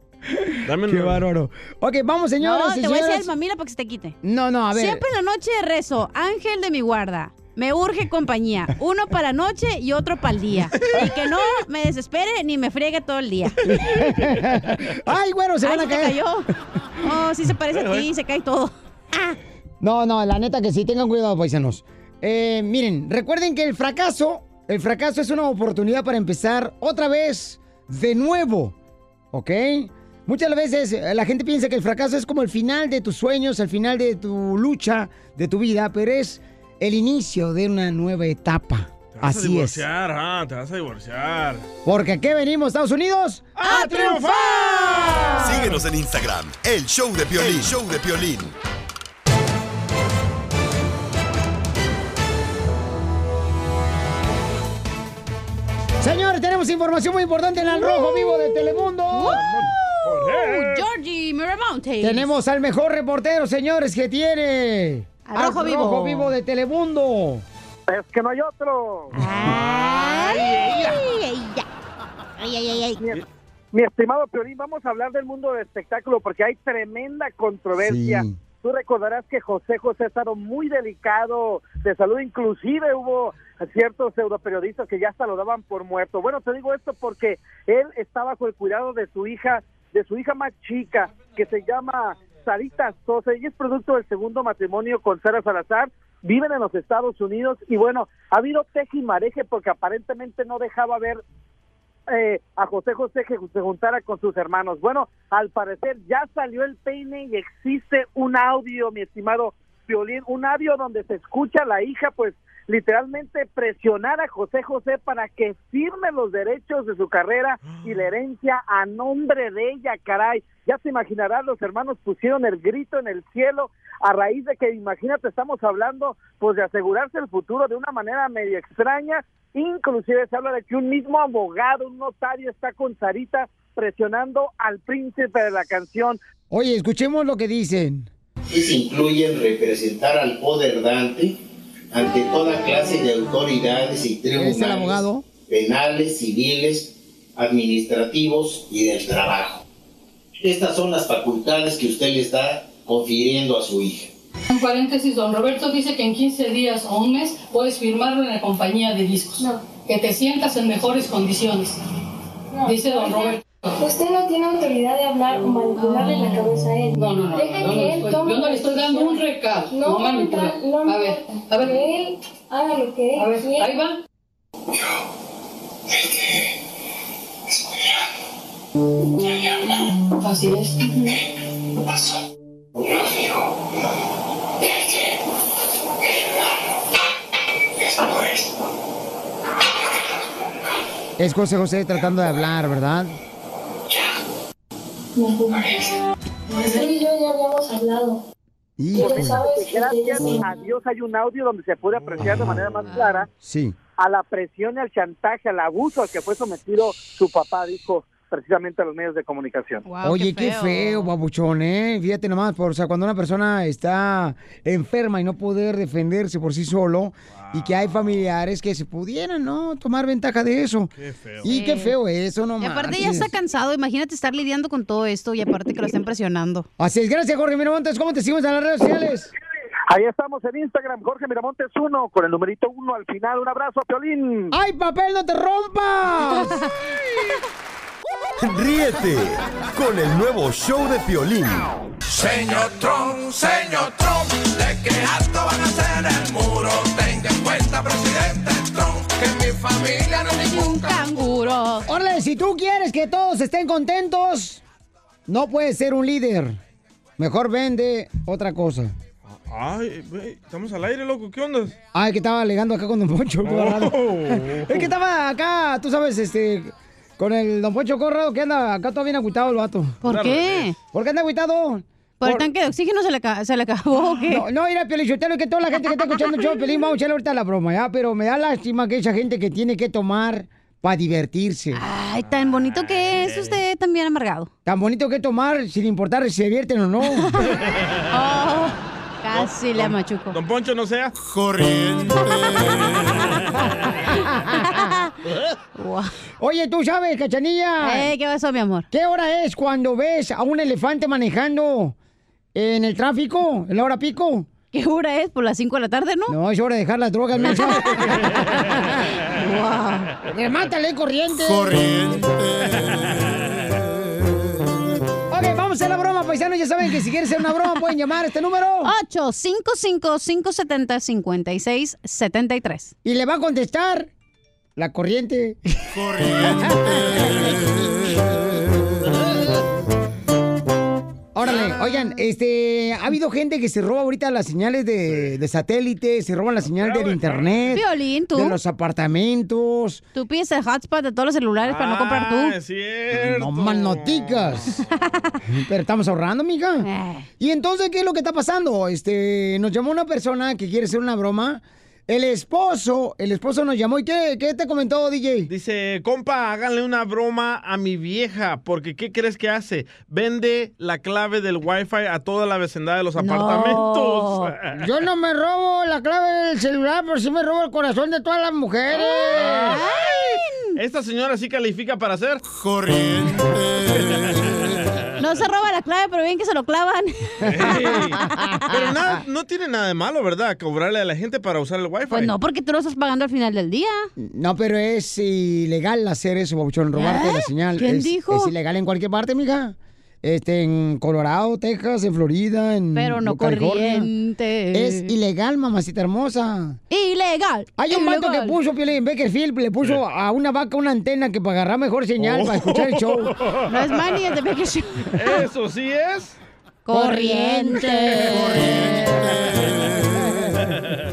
Dame Qué bárbaro. Ok, vamos, señores. no, y te voy a decir el señoras. mamila para que se te quite. No, no, a ver. Siempre en la noche rezo, ángel de mi guarda. Me urge compañía. Uno para noche y otro para el día. Y que no me desespere ni me friegue todo el día. Ay, bueno, se van a te caer. cayó. Oh, sí se parece a ti, se cae todo. Ah. No, no, la neta que sí, tengan cuidado, paisanos. Eh, miren, recuerden que el fracaso, el fracaso es una oportunidad para empezar otra vez, de nuevo, ¿ok? Muchas veces eh, la gente piensa que el fracaso es como el final de tus sueños, el final de tu lucha, de tu vida, pero es el inicio de una nueva etapa. Vas a Así es. divorciar, ah, te vas a divorciar. Porque aquí venimos, Estados Unidos, a triunfar. Síguenos en Instagram, el show de Piolín. El show de Piolín. Señores, tenemos información muy importante en el Rojo Vivo de Telemundo. Uh, Georgie Miramonte. Tenemos al mejor reportero, señores, que tiene. Al Rojo Vivo. Rojo Vivo de Telemundo. Es que no hay otro. Ay, ella. Ay, ay, ay, ay. Mi, mi estimado Piolín, vamos a hablar del mundo del espectáculo porque hay tremenda controversia. Sí. Tú recordarás que José José ha estado muy delicado de salud, inclusive hubo ciertos pseudoperiodistas que ya hasta lo daban por muerto. Bueno, te digo esto porque él está bajo el cuidado de su hija, de su hija más chica, que se llama Sarita Sosa, y es producto del segundo matrimonio con Sara Salazar, viven en los Estados Unidos, y bueno, ha habido teje y mareje porque aparentemente no dejaba ver eh, a José José que se juntara con sus hermanos. Bueno, al parecer ya salió el peine y existe un audio, mi estimado Violín, un audio donde se escucha a la hija, pues literalmente presionar a José José para que firme los derechos de su carrera y la herencia a nombre de ella, caray. Ya se imaginará, los hermanos pusieron el grito en el cielo a raíz de que, imagínate, estamos hablando pues de asegurarse el futuro de una manera medio extraña Inclusive se habla de que un mismo abogado, un notario, está con Sarita presionando al príncipe de la canción. Oye, escuchemos lo que dicen. incluyen representar al poder Dante ante toda clase de autoridades y ¿Es el tribunales abogado? penales, civiles, administrativos y del trabajo. Estas son las facultades que usted le está confiriendo a su hija. En paréntesis, don Roberto dice que en 15 días o un mes puedes firmarlo en la compañía de discos. Que te sientas en mejores condiciones. Dice don Roberto. Usted no tiene autoridad de hablar o manipularle la cabeza a él. No, no, no. Deje no, que no, él yo tome. no le estoy dando un recado. No, No, manipula. no, no, a ver, a ver. que él haga lo que él A ver, quiera. ahí va. Así es. Es José José tratando de hablar, ¿verdad? Él y yo ya habíamos hablado. Porque, ¿sabes? Gracias a Dios hay un audio donde se puede apreciar de manera más clara Sí. a la presión, al chantaje, al abuso al que fue sometido su papá, dijo precisamente a los medios de comunicación. Oye, qué feo. babuchón, ¿eh? Fíjate nomás, por, o sea, cuando una persona está enferma y no poder defenderse por sí solo y que hay familiares que se pudieran, ¿no? Tomar ventaja de eso. Qué feo. Y qué Sí. feo eso, no Y aparte ya manches. está cansado, imagínate estar lidiando con todo esto y aparte que lo estén presionando. Así es, gracias, Jorge Miramontes. ¿Cómo te seguimos en las redes sociales? Ahí estamos en Instagram, Jorge Miramontes 1, con el numerito 1 al final. Un abrazo, Piolín. ¡Ay, papel, no te rompas! Ríete con el nuevo show de Piolín. Señor Trump, señor Trump, de qué alto van a hacer el muro. Tenga en cuenta, presidente Trump, que mi familia no es ningún canguro. Orle, si tú quieres que todos estén contentos, no puedes ser un líder. Mejor vende otra cosa. Ay, güey, estamos al aire, loco, ¿qué onda? Ay, Ah, que estaba alegando acá con Don Poncho. qué bárbaro. es que estaba acá, tú sabes, este, con el Don Poncho Corrado que anda acá todo bien agüitado el vato. ¿Por qué? ¿Por qué anda agüitado? ¿Por el tanque de oxígeno se le, ca- se le acabó o qué? No, no, mira, Piolín, Sotelo, es que toda la gente que está escuchando el show de Piolín, vamos a echarle ahorita la broma, ¿ya? Pero me da lástima que esa gente que tiene que tomar para divertirse. Ay, tan bonito que es usted también amargado. Tan bonito que tomar, sin importar si se divierten o no. Oh, casi la machuco. Don Poncho, no sea. Corriente. Oye, tú sabes, cachanilla. Eh, ¿Qué pasó, mi amor? ¿Qué hora es cuando ves a un elefante manejando en el tráfico, en la hora pico? ¿Qué hora es? ¿Por las 5 de la tarde, no? No, es hora de dejar las drogas, no wow. Mátale, corriente. Corriente. Ok, vamos a hacer la broma, paisanos. Ya saben que si quieren hacer una broma pueden llamar a este número. 855-570-5673. Y le va a contestar la corriente. Órale, oigan, este, ha habido gente que se roba ahorita las señales de, de satélite, se roban la señal del internet, Violín, tú. de los apartamentos, Tú pides el hotspot de todos los celulares para no comprar tú. No más noticas. Pero estamos ahorrando, mija. Eh. Y entonces, ¿qué es lo que está pasando? Este, nos llamó una persona que quiere hacer una broma. El esposo, el esposo nos llamó. ¿Y qué, qué te comentó, DJ? Dice, compa, háganle una broma a mi vieja, porque ¿qué crees que hace? Vende la clave del wifi a toda la vecindad de los apartamentos. Yo no me robo la clave del celular, pero sí me robo el corazón de todas las mujeres. ¿Ah? Esta señora sí califica para ser corriente. No se roba la clave, pero bien que se lo clavan. Pero nada, no tiene nada de malo, ¿verdad? Cobrarle a la gente para usar el wifi. Pues no, porque tú lo estás pagando al final del día. No, pero es ilegal hacer eso, babuchón, robarte ¿Eh? la señal. ¿Quién es, dijo? Es ilegal en cualquier parte, mija. Este, en Colorado, Texas, en Florida, en Pero no California. corriente. Es ilegal, mamacita hermosa. Ilegal. Hay un vato que ilegal. puso, Piolín, en Beckerfield, le puso a una vaca una antena que para agarrar mejor señal, para escuchar el show. No es Manny, es de Beckerfield. Eso sí es.